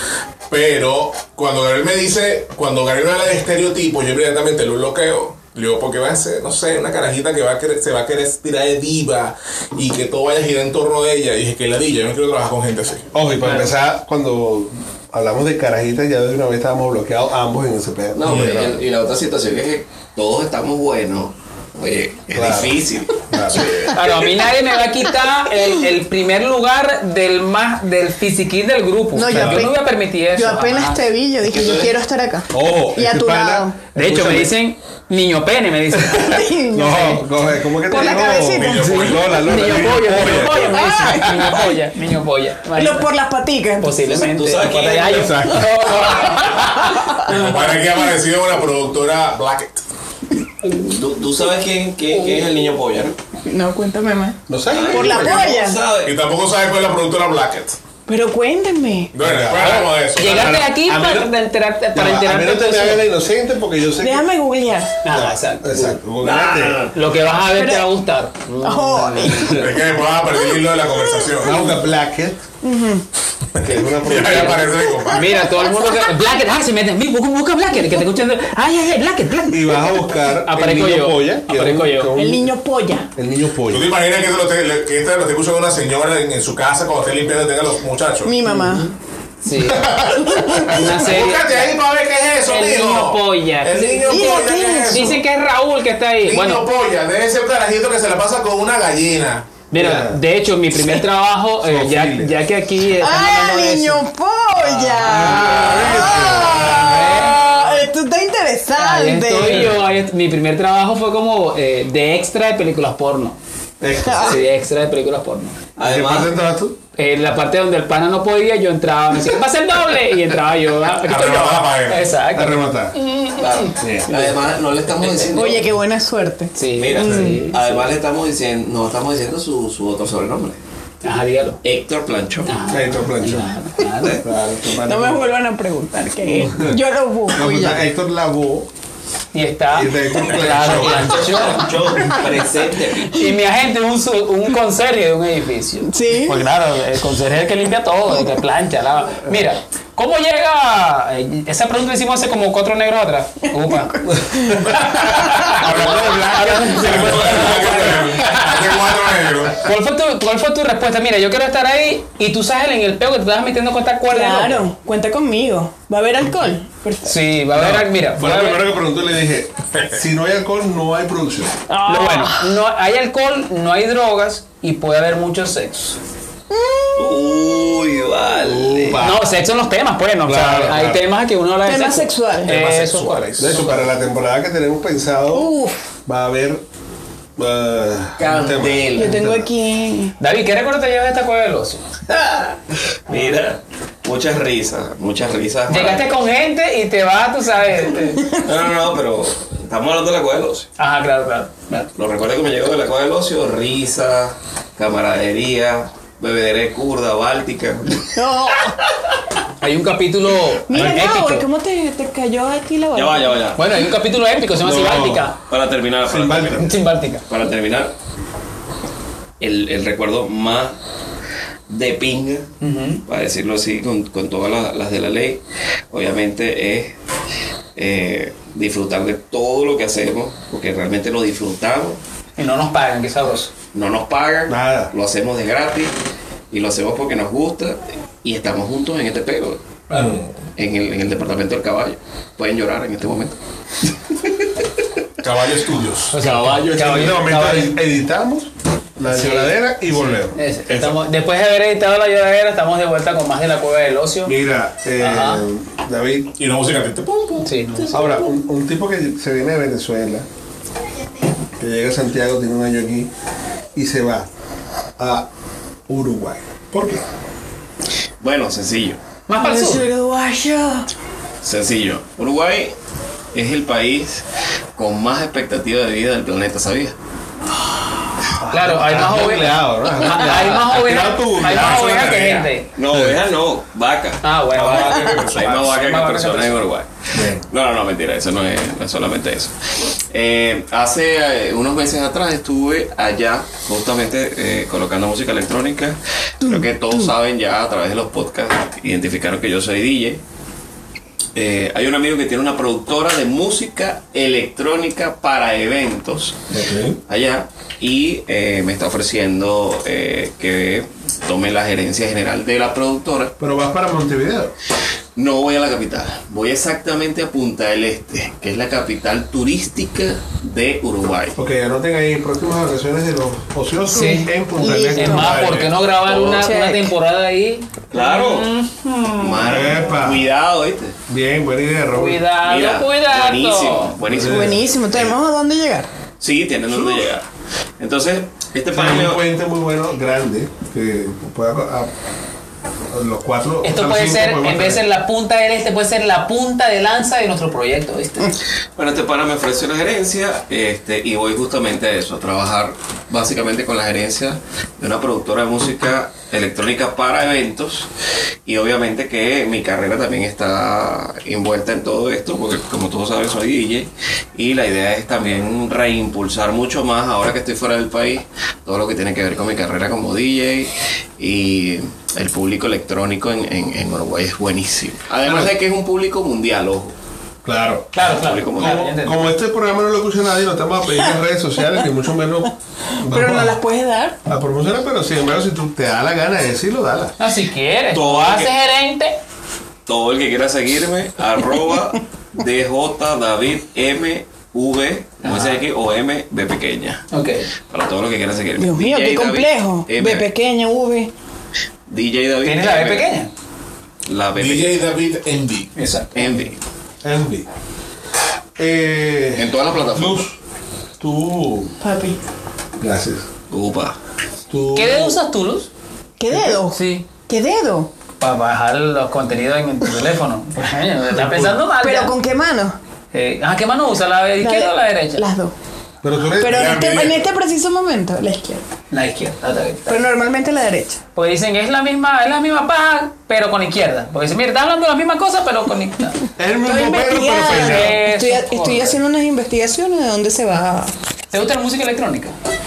Pero cuando Gabriel me dice, cuando Gabriel me habla de estereotipos, yo inmediatamente lo bloqueo. Le digo, porque va a ser, no sé, una carajita que va a querer- se va a querer tirar de diva y que todo vaya a girar en torno de ella. Y dije, que ladilla, yo no quiero trabajar con gente así. Ojo, y para empezar, cuando hablamos de carajitas, ya de una vez estábamos bloqueados ambos en ese pedo. No, Sí, hombre, claro. y, y la otra situación es que todos estamos buenos. Oye, es Claro. difícil. Claro. Claro, a mí nadie me va a quitar el, el primer lugar del más del fisiquín del grupo. No, yo, yo, ape- no voy a permitir eso. yo apenas jamás. te vi, yo dije, yo quiero estar acá. "Oh, Ojo, y a este tu pana- lado. De hecho, me Escúchame. dicen niño pene, me dicen. No, coge, ¿cómo que te Por la digo? cabecita. Niño pollo. Lola, Lola, niño niño pollo, pollo. niño pollo, me dicen. Ah. Niño polla, niño polla. Lo- por las paticas. Posiblemente. Tú sabes Por quién es, allá yo- Para que ha aparecido una productora Blackett. ¿Tú, tú sabes quién, quién, quién es el niño polla? ¿no? No, cuéntame más. No sé. Por la ¿Tú polla. Y sabes? tampoco sabes cuál es la productora Blackett. Pero cuéntenme. Bueno, después hablamos de eso. Llegaste A mí- aquí a mí para no- enterarte, Ya para va, a mí enterarte no de te me eso. hagas la inocente porque yo sé que. Déjame googlear. Nada, exacto. Exacto. Nah. Google. Lo que vas a ver te va a gustar. Ay, Es que después va a perder el hilo de la conversación. Nauga Blackhead. Que es una Y ahí productora. aparece mi compadre. Mira, todo el mundo que. Blackhead, ah, se meten. Mira, busca, busca Blackhead, que te escuchan. Ay, ay, ay, Blackhead, Blackhead. Y vas a buscar el Aparezco niño yo. polla. que es Aparezco un- yo. que es un- El niño polla. El niño ¿Tú te pollo. imaginas que, esto lo te- que este lo esté escuchando una señora en, en su casa cuando esté limpiando y tenga a los muchachos? Mi mamá. Sí. Una serie. Búscate ahí para ver qué es eso, El mijo. niño polla. El niño Mira, polla, ¿qué ¿qué es? es eso? Dicen que es Raúl que está ahí. Niño Bueno, polla, debe ser un carajito que se la pasa con una gallina. mira, de hecho, mi primer trabajo, eh, ya, Zoofilia. ya que aquí. están hablando de ¡Ah, eso. niño polla! Ah, esto está Ahí interesante. estoy yo. ahí est- mi primer trabajo fue como eh, de extra de películas porno. Sí, de extra de películas porno. ¿Qué parte Además, entrabas tú? En la parte donde el pana no podía, yo entraba, me decía, ¿qué pasa el doble? Y entraba yo. ah, aquí estoy yo. rebajar para él. A Exacto. rematar. claro, además, no le estamos diciendo. Oye, qué buena suerte. Sí, Mira, sí. además le estamos diciendo, no estamos diciendo su, su otro sobrenombre. Ajá, dígalo. Héctor Planchón. Ah. Héctor Planchón. Claro. Claro, tu pana- No me vuelvan a preguntar que yo lo No, busco. pues, y ya. Héctor lavó. Y está. Y de- Claro, Planchón. presente. Y mi agente es un, su- un conserje de un edificio. Sí. Pues claro, el conserje es el que limpia todo, el que plancha, lava. Mira, ¿cómo llega? eh, Esa pregunta la hicimos hace como cuatro negros atrás. Upa. Hablando de Hace cuatro negros. ¿Cuál fue, tu, ¿Cuál fue tu respuesta? Mira, yo quiero estar ahí y tú sabes en el peo que te estabas metiendo con esta cuerda. loco. Claro, cuenta conmigo. ¿Va a haber alcohol? Perfecto. Sí, va a haber, mira, Fue va lo a haber- primero que preguntó y le dije: si no hay alcohol, no hay producción. lo bueno, no hay alcohol, no hay drogas y puede haber mucho sexo. Uy, vale. No, sexo en los temas, pues, no. o sea, Claro, hay claro. temas que uno habla de Temas sexo. sexuales. Eh, Temas Eso. sexuales. De hecho, para la temporada que tenemos pensado, Uf, va a haber. ah, un tema. Candela. yo tengo aquí. David, ¿qué recuerdo te llevas de esta cueva del ocio? Mira, muchas risas, muchas risas. Llegaste con gente y te vas, tú sabes. te- No, no, no, pero estamos hablando de la cueva del ocio. Ajá, claro, claro. claro. Los recuerdos que me llegó de la cueva del ocio, risa, camaradería, bebederé kurda, báltica. No. Hay un capítulo Mira, épico. Gabo, ¿cómo te, te cayó aquí la Ya barba? va, ya va, ya. Bueno, hay un capítulo épico, se llama No. Simbáltica. Para terminar, para Sin terminar. Báltica. Simbáltica. Para terminar, el, el recuerdo más de pinga, para decirlo así, con, con todas las, las de la ley, obviamente es eh, disfrutar de todo lo que hacemos, porque realmente lo disfrutamos, Y no nos pagan, qué sabroso. no nos pagan, Nada. lo hacemos de gratis y lo hacemos porque nos gusta y estamos juntos en este pego, Ah, en el, en el departamento del caballo. Pueden llorar en este momento. Caballo Studios. O sea, Caballo, en este momento edi- editamos la Sí. lloradera y volvemos. Es- estamos- después de haber editado la lloradera, estamos de vuelta con más de la cueva del ocio. Mira, eh, Ajá. David, Y no música triste. Pum, pum. Sí, no. ahora, un, un tipo que se viene de Venezuela, que llega a Santiago, tiene un año aquí, y se va a Uruguay. ¿Por qué? Bueno, sencillo. Más para el Yo soy sur. uruguayo. Sencillo. Uruguay es el país con más expectativa de vida del planeta, ¿sabías? Claro, Ah, hay más ovejas. Hay más ovejas. Hay más ovejas que gente. No, oveja no, vaca. Ah, bueno, vale. Hay más vaca Más que vaca personas que en Uruguay. No, no, no, mentira, eso no es, no es solamente eso. Eh, hace eh, unos meses atrás estuve allá justamente eh, colocando música electrónica. Creo que todos saben ya a través de los podcasts, identificaron que yo soy DJ. Eh, hay un amigo que tiene una productora de música electrónica para eventos allá y eh, me está ofreciendo eh, que tome la gerencia general de la productora Pero vas para Montevideo. no voy a la capital, voy exactamente a Punta del Este, que es la capital turística de Uruguay. Ok, anoten ahí próximas vacaciones de los ociosos Sí. en Punta del Y- Este. Es más, ¿por qué no grabar una, Check. una temporada ahí? Claro. Mar- Epa. cuidado, ¿viste? Bien, buena idea, Robert. Cuidado, cuidado. Buenísimo, buenísimo. Buenísimo, tenemos a dónde llegar. Sí, tienen donde llegar. Entonces, este Hay país un puente muy bueno, grande, que pueda a- a los cuatro. o sea, Esto los puede cinco ser, podemos en vez de ser tener. la punta del este, puede ser la punta de lanza de nuestro proyecto, ¿viste? Bueno, este pana me ofreció la gerencia este, y voy justamente a eso, a trabajar básicamente con la gerencia de una productora de música electrónica para eventos y obviamente que mi carrera también está envuelta en todo esto porque como todos saben soy DJ y la idea es también reimpulsar mucho más ahora que estoy fuera del país todo lo que tiene que ver con mi carrera como DJ y el público electrónico en, en- en Uruguay es buenísimo. Además de que es un público mundial, ojo. Claro. Claro, claro. Público Claro, ya mundial. entendí. Como este programa no lo escucha nadie, no estamos a pedir en redes sociales, ni mucho menos. Pero vamos no a- las puedes dar. A promocionar, pero sin embargo, si tú te da la gana de decirlo, dala. No, si quieres. Todo Todo hace que- gerente. Todo el que quiera seguirme, arroba DJDavidMV, como dice aquí, o M B pequeña. Ok. Para todos los que quieran seguirme. Dios mío, DJ qué Eh, David complejo. M. De pequeño, V. DJ David. ¿Tienes la B M, pequeña? La B pequeña. DJ David MD. Exacto. Envy. Envy. Eh, En todas las plataformas. Luz, tú. Papi. Gracias. Upa. Tú. ¿Qué dedo usas tú, Luz? ¿Qué dedo? Oh, Sí. ¿Qué dedo? Para bajar los contenidos en tu teléfono. Estás pensando mal. ¿Pero Ah, ya. con qué mano? Eh, ah, ¿qué mano usa? ¿La izquierda o la derecha? Las dos. Pero tú eres. Pero en La este, media. en este preciso momento, la izquierda. La izquierda. Ah, está bien, está Pero bien. normalmente la derecha. Pues dicen que es la misma, es la misma paja, pero con izquierda. Porque dicen, mira, está hablando de la misma cosa, pero con izquierda. Es el Estoy mismo perro, pero investigando. peinado. Eso, Estoy, estoy joder. haciendo unas investigaciones de dónde se va. ¿Te gusta la música electrónica?